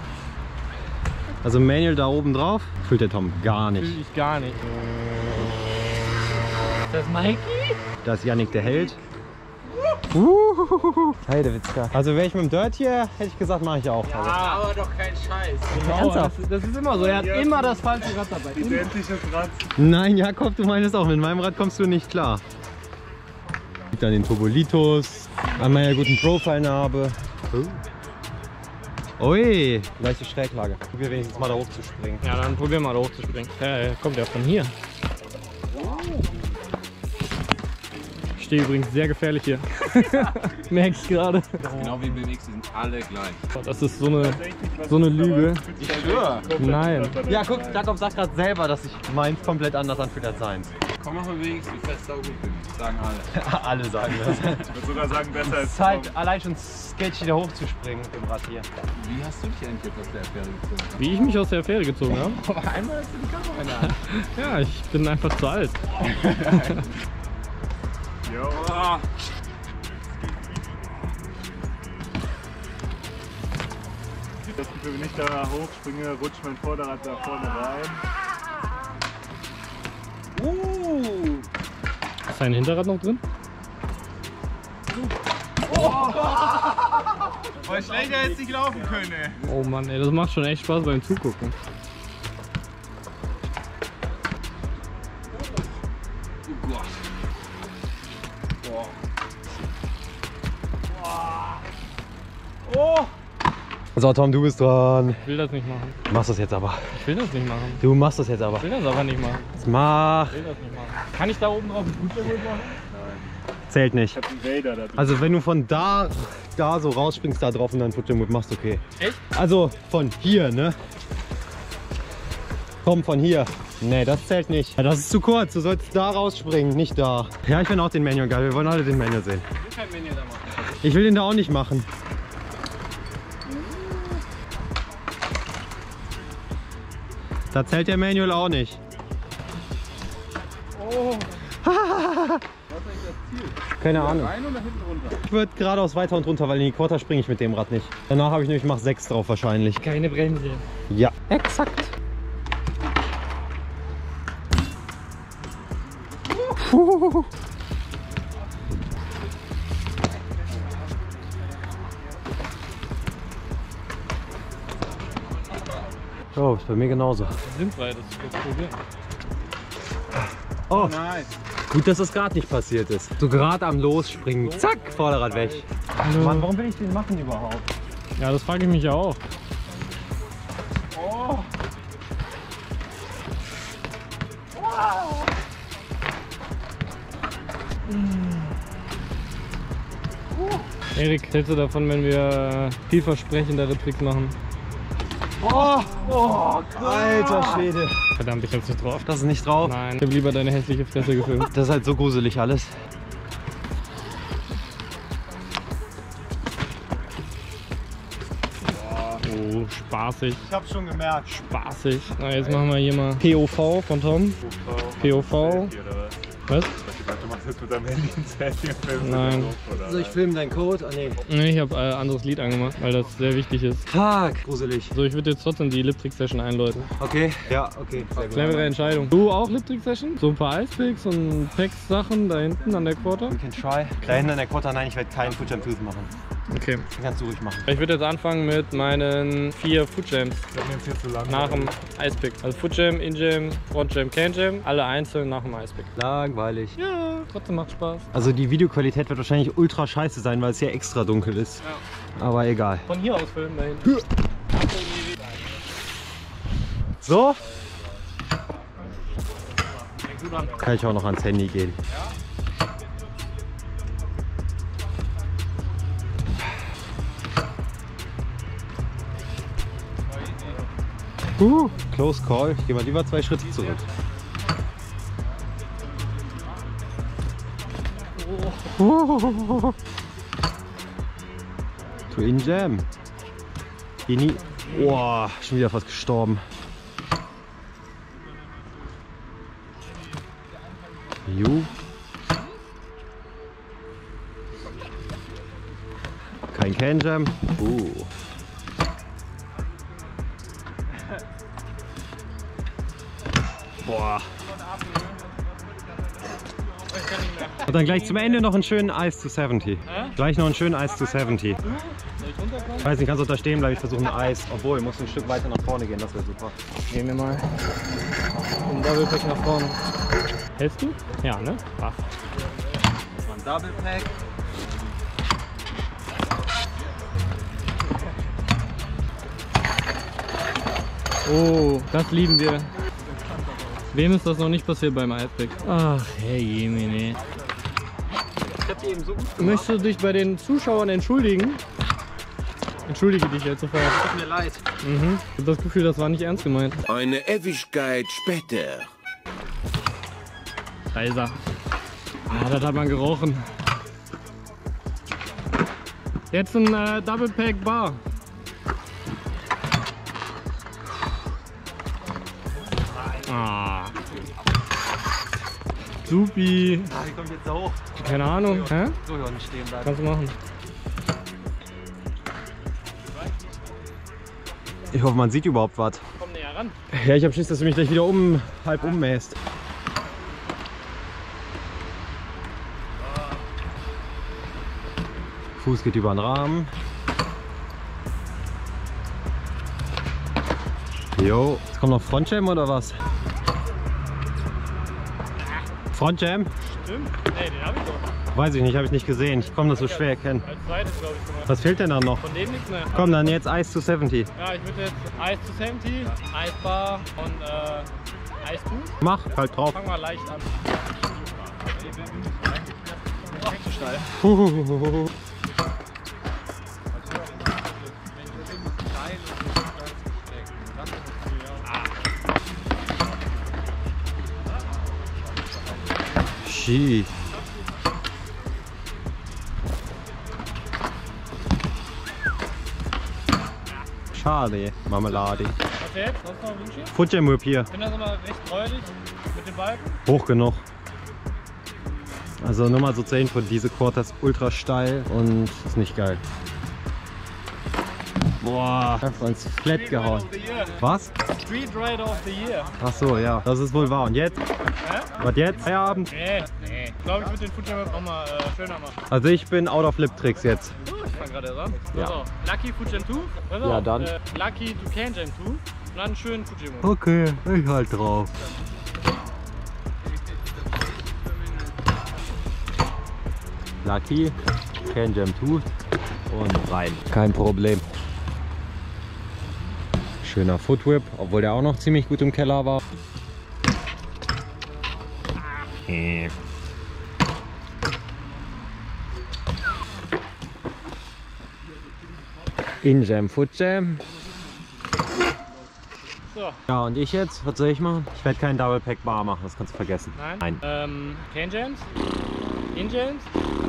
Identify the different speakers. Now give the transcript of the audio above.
Speaker 1: Also Manual da oben drauf fühlt der Tom gar
Speaker 2: Fühl
Speaker 1: nicht.
Speaker 2: ich gar nicht. Ist das Mikey?
Speaker 1: Da ist Yannick der Held. Uhuhuhu. Heidewitzka. Also wäre ich mit dem Dirt hier, hätte ich gesagt, mache ich auch. Also,
Speaker 3: Aber doch kein Scheiß.
Speaker 2: Genau,
Speaker 1: Ernsthaft?
Speaker 2: das, das ist immer so. Er hat immer das falsche Rad dabei.
Speaker 3: Identisches Rad.
Speaker 1: Nein, Jakob, du meinst auch, mit meinem Rad kommst du nicht klar. Liegt an den Turbolitos, an meiner guten Profile-Narbe. Oh. Ui, leichte Schräglage. Probier wenigstens mal da hoch zu springen.
Speaker 2: Ja, dann probier mal da hochzuspringen. Ja, ja, kommt ja von hier. Stehe übrigens sehr gefährlich hier. Merke ich gerade.
Speaker 3: Genau wie BMX, die sind alle gleich.
Speaker 2: Das ist so eine, so eine Lüge.
Speaker 3: Ich schwöre.
Speaker 2: Nein.
Speaker 1: Ja, guck, Jakob sagt gerade selber, dass sich meins komplett anders anfühlt als seins.
Speaker 3: Komm mal BMX, wie fest saugut bin. Sagen alle.
Speaker 1: Alle sagen das.
Speaker 4: Ich würde sogar sagen, besser
Speaker 1: Es
Speaker 4: als
Speaker 1: ist halt allein schon sketchy da hochzuspringen mit dem Rad hier.
Speaker 3: Wie hast du dich eigentlich jetzt aus der Affäre gezogen?
Speaker 2: Wie ich mich aus der Affäre gezogen habe?
Speaker 3: Aber einmal hast du die Kamera in der Hand.
Speaker 2: Ja, ich bin einfach zu alt.
Speaker 4: Jo. Das Gefühl, wenn ich da hochspringe, rutscht mein Vorderrad da vorne rein.
Speaker 2: Ist dein Hinterrad noch drin?
Speaker 4: Weil schlechter jetzt nicht laufen können.
Speaker 2: Oh Mann, ey, das macht schon echt Spaß beim Zugucken.
Speaker 1: So, Tom, du bist dran.
Speaker 2: Ich will das nicht machen.
Speaker 1: Du machst das jetzt aber.
Speaker 2: Ich will das nicht machen.
Speaker 1: Du machst das jetzt aber.
Speaker 2: Ich will das aber nicht machen.
Speaker 1: Mach.
Speaker 2: Ich will das nicht machen. Kann ich da oben drauf ein Fußballbild machen?
Speaker 1: Zählt nicht.
Speaker 4: Ich hab einen Vader da drin.
Speaker 1: Also wenn du von da, da so rausspringst, da drauf und dann Futtermut machst, okay.
Speaker 2: Echt?
Speaker 1: Also von hier, ne? Komm, von hier. Nee, das zählt nicht. Ja, das ist zu kurz. Du sollst da rausspringen, nicht da. Ja, ich finde auch den Manual geil. Wir wollen alle den Manual sehen.
Speaker 2: Ich will kein Menu da machen.
Speaker 1: Ich will den da auch nicht machen. Da zählt der Manual auch nicht. Keine Ahnung.
Speaker 4: Rein oder hinten runter?
Speaker 1: Ich würde geradeaus weiter und runter, weil in die Quarter springe ich mit dem Rad nicht. Danach habe ich nämlich mach 6 drauf wahrscheinlich.
Speaker 2: Keine Bremse.
Speaker 1: Ja, exakt. Puh. Oh, ist bei mir genauso.
Speaker 2: Sinnfrei, das ist das Problem.
Speaker 1: Oh,
Speaker 4: Nein.
Speaker 1: gut, dass das gerade nicht passiert ist. So gerade am Losspringen, zack, Vorderrad weg. Mann, warum will ich den machen überhaupt?
Speaker 2: Ja, das frage ich mich ja auch. Erik, hältst du davon, wenn wir vielversprechendere Tricks machen?
Speaker 1: Alter Schwede.
Speaker 2: Verdammt, ich hab's nicht drauf.
Speaker 1: Das ist nicht drauf.
Speaker 2: Nein, ich hab lieber deine hässliche Fresse gefilmt.
Speaker 1: Das ist halt so gruselig alles.
Speaker 2: Oh, spaßig,
Speaker 4: Ich hab's schon gemerkt.
Speaker 2: spaßig. Na, jetzt machen wir hier mal POV von Tom. POV. Was?
Speaker 4: Machst jetzt mit deinem Handy ein Selfie und filmst
Speaker 2: Nein.
Speaker 4: oder?
Speaker 1: Soll ich filmen deinen Code? Ah nee.
Speaker 2: Nee, ich habe ein anderes Lied angemacht, weil das sehr wichtig ist.
Speaker 1: Fuck. Gruselig.
Speaker 2: So, ich würde jetzt trotzdem die Lip-Trick-Session einläuten.
Speaker 1: Okay. Ja, okay. Sehr gut.
Speaker 2: Clevere Entscheidung. Du auch Lip-Trick-Session? So ein paar Eispicks und Packs-Sachen da hinten an der Quarter?
Speaker 1: We can try. Da hinten an der Quarter, nein, ich werde keinen Foot Jump Tooth machen.
Speaker 2: Okay.
Speaker 1: Den kannst du ruhig machen.
Speaker 2: Ich würde jetzt anfangen mit meinen vier Foot Jams
Speaker 4: Das ist jetzt hier zu lang.
Speaker 2: nach dem Eispick. Also Foot Jam, In Jam, Front Jam, Can Jam, alle einzeln nach dem Eispick.
Speaker 1: Langweilig.
Speaker 2: Ja, trotzdem macht Spaß.
Speaker 1: Also die Videoqualität wird wahrscheinlich ultra scheiße sein, weil es hier extra dunkel ist. Aber egal.
Speaker 2: Von hier aus filmen da hinten.
Speaker 1: So? Kann ich auch noch ans Handy gehen. Uh, close call. Ich gehe mal lieber zwei Schritte zurück. Uh. To in Jam. Ini. Boah, schon wieder fast gestorben. Ju. Kein Can Jam. Uh. Boah. Und dann gleich zum Ende noch einen schönen Ice to 70. Gleich noch einen schönen Ice to 70. Ich weiß nicht, kannst du da stehen bleiben? Ich versuche ein Eis. Obwohl, ich muss ein Stück weiter nach vorne gehen, das wäre super.
Speaker 2: Gehen wir mal den Double Pack nach vorne. Hältst du? Ja, ne? Passt.
Speaker 1: Ein Double Pack.
Speaker 2: Oh, das lieben wir. Wem ist das noch nicht passiert beim Eispack? Ach, hey Jemine.
Speaker 1: Ich hab die eben so gut
Speaker 2: Möchtest du dich bei den Zuschauern entschuldigen? Entschuldige dich jetzt sofort.
Speaker 1: Tut mir leid.
Speaker 2: Mhm. Ich hab das Gefühl, das war nicht ernst gemeint.
Speaker 5: Eine Ewigkeit später.
Speaker 2: Da ist er. Ah, das hat man gerochen. Jetzt ein äh, Double Pack Bar. Ah. Supi.
Speaker 1: Ah, die kommt jetzt da hoch.
Speaker 2: Keine Ahnung. Hä?
Speaker 1: So hier unten stehen bleiben.
Speaker 2: Kannst du machen.
Speaker 1: Ich hoffe, man sieht überhaupt was.
Speaker 2: Komm näher ran.
Speaker 1: Ja, ich habe Schiss, dass du mich gleich wieder um halb ummähst. Fuß geht über den Rahmen. Jo, jetzt kommt noch Frontschirm oder was? Frontjam?
Speaker 2: Stimmt. Nee, den hab ich doch.
Speaker 1: Weiß ich nicht, habe ich nicht gesehen. Ich komme das so schwer erkennen.
Speaker 2: Als zweites, glaube ich, gemacht.
Speaker 1: Was fehlt denn dann noch?
Speaker 2: Von dem nichts mehr.
Speaker 1: Komm, dann jetzt Ice to 70.
Speaker 2: Ja, ich würde jetzt Eis zu 70, Eisbar und äh, Eistooth.
Speaker 1: Mach, halt drauf.
Speaker 2: Fangen wir leicht an. Ach, zu steil.
Speaker 1: Schade, Marmelade.
Speaker 2: Was jetzt? Sonst noch?
Speaker 1: Footjam Whip hier.
Speaker 2: Ich finde das immer recht gräulich mit dem Balken.
Speaker 1: Hoch genug. Also nur mal so zur Info, diese Quad ist ultra steil und ist nicht geil. Boah, ins Flat gehauen.
Speaker 2: of the Year.
Speaker 1: Was?
Speaker 2: Street Rider of the Year.
Speaker 1: Ach so, ja, das ist wohl wahr. Und jetzt?
Speaker 2: Hä?
Speaker 1: Was jetzt? Feierabend?
Speaker 2: Nee, nee. Ich glaube, ich würde den Footjam auch mal äh, schöner machen.
Speaker 1: Also ich bin out of Lip Tricks jetzt.
Speaker 2: Uh, ich fang gerade erst an.
Speaker 1: Ja.
Speaker 2: Also, Lucky Footjam 2. Also,
Speaker 1: Ja, dann.
Speaker 2: Äh, Lucky to Can Jam 2. Und dann einen schönen Footjam.
Speaker 1: Okay, ich halt drauf. Lucky, Can Jam 2 und rein. Kein Problem. Schöner Footwhip, obwohl der auch noch ziemlich gut im Keller war. Äh. In Jam, Foot Jam.
Speaker 2: So,
Speaker 1: Ja, und ich jetzt? Was soll ich machen? Ich werde keinen Double Pack Bar machen, das kannst du vergessen.
Speaker 2: nein.
Speaker 1: Nein.
Speaker 2: Ähm, Can Jams? In Jams?